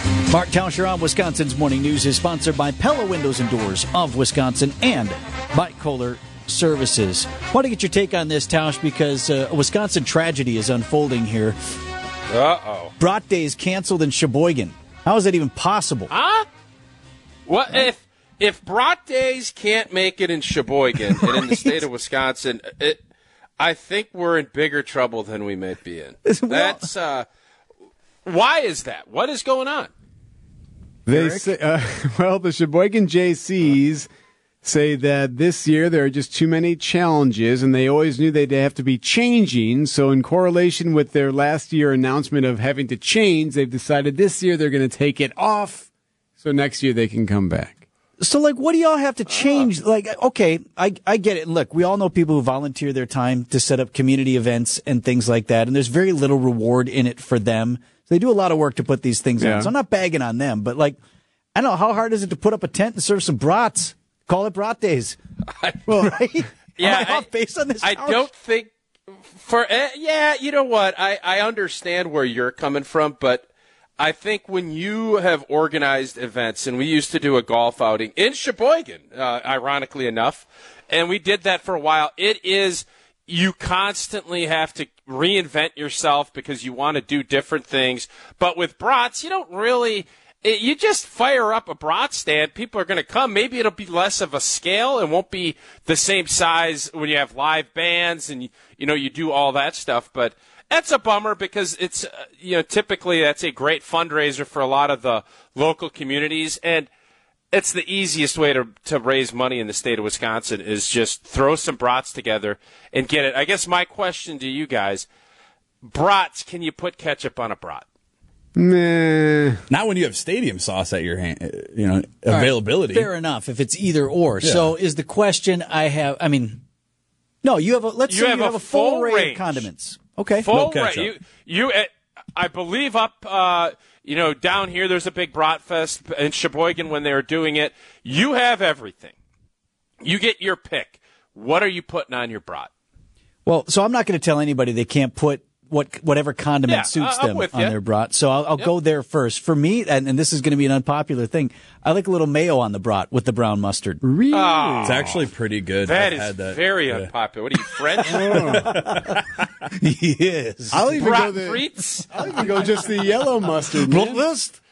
Mark Tauscher on Wisconsin's Morning News is sponsored by Pella Windows and Doors of Wisconsin and by Kohler Services. Want to get your take on this, Tausch, because uh, a Wisconsin tragedy is unfolding here. Uh oh. Brat Day is canceled in Sheboygan. How is that even possible? Huh? What if if Brat Days can't make it in Sheboygan and in the state of Wisconsin? It, I think we're in bigger trouble than we might be in. That's uh, why is that? What is going on? They say, uh, well, the Sheboygan Jaycees say that this year there are just too many challenges, and they always knew they'd have to be changing. So, in correlation with their last year announcement of having to change, they've decided this year they're going to take it off, so next year they can come back. So, like, what do y'all have to change? Like, okay, I, I get it. Look, we all know people who volunteer their time to set up community events and things like that, and there's very little reward in it for them. They do a lot of work to put these things Yeah. on. So I'm not bagging on them, but like, I don't know, how hard is it to put up a tent and serve some brats? Call it brat days. Well, Right? Yeah, Am I I- off base on this? I Howard? don't think for eh, yeah, you know what? I I understand where you're coming from, but I think when you have organized events, and we used to do a golf outing in Sheboygan, uh, ironically enough, and we did that for a while. It is you constantly have to reinvent yourself because you want to do different things. But with brats, you don't really. It, you just fire up a brat stand. People are going to come. Maybe it'll be less of a scale and won't be the same size when you have live bands and you, you know you do all that stuff. But that's a bummer because it's uh, you know typically that's a great fundraiser for a lot of the local communities and it's the easiest way to to raise money in the state of Wisconsin is just throw some brats together and get it. I guess my question to you guys, brats, can you put ketchup on a brat? nah. Not when you have stadium sauce at your hand, uh, you know, availability. Fair enough. If it's either or. So is the question I have? I mean, no. You have a. Let's You say have you a have a full full range. of condiments. Okay. Full ketchup. right. You, you uh, I believe up, uh, you know, down here there's a big Bratfest in Sheboygan when they were doing it. You have everything. You get your pick. What are you putting on your brat? Well, so I'm not going to tell anybody they can't put what whatever condiment Yeah, suits I- I'm them with on ya. their brat. So I'll, I'll go there first. For me, and, and this is going to be an unpopular thing, I like a little mayo on the brat with the brown mustard. Really? Ah. It's actually pretty good. That I've is had that. very Yeah. unpopular. What are you, French? Oh. yes. I'll even go the, frites? I'll even go just the yellow mustard. man.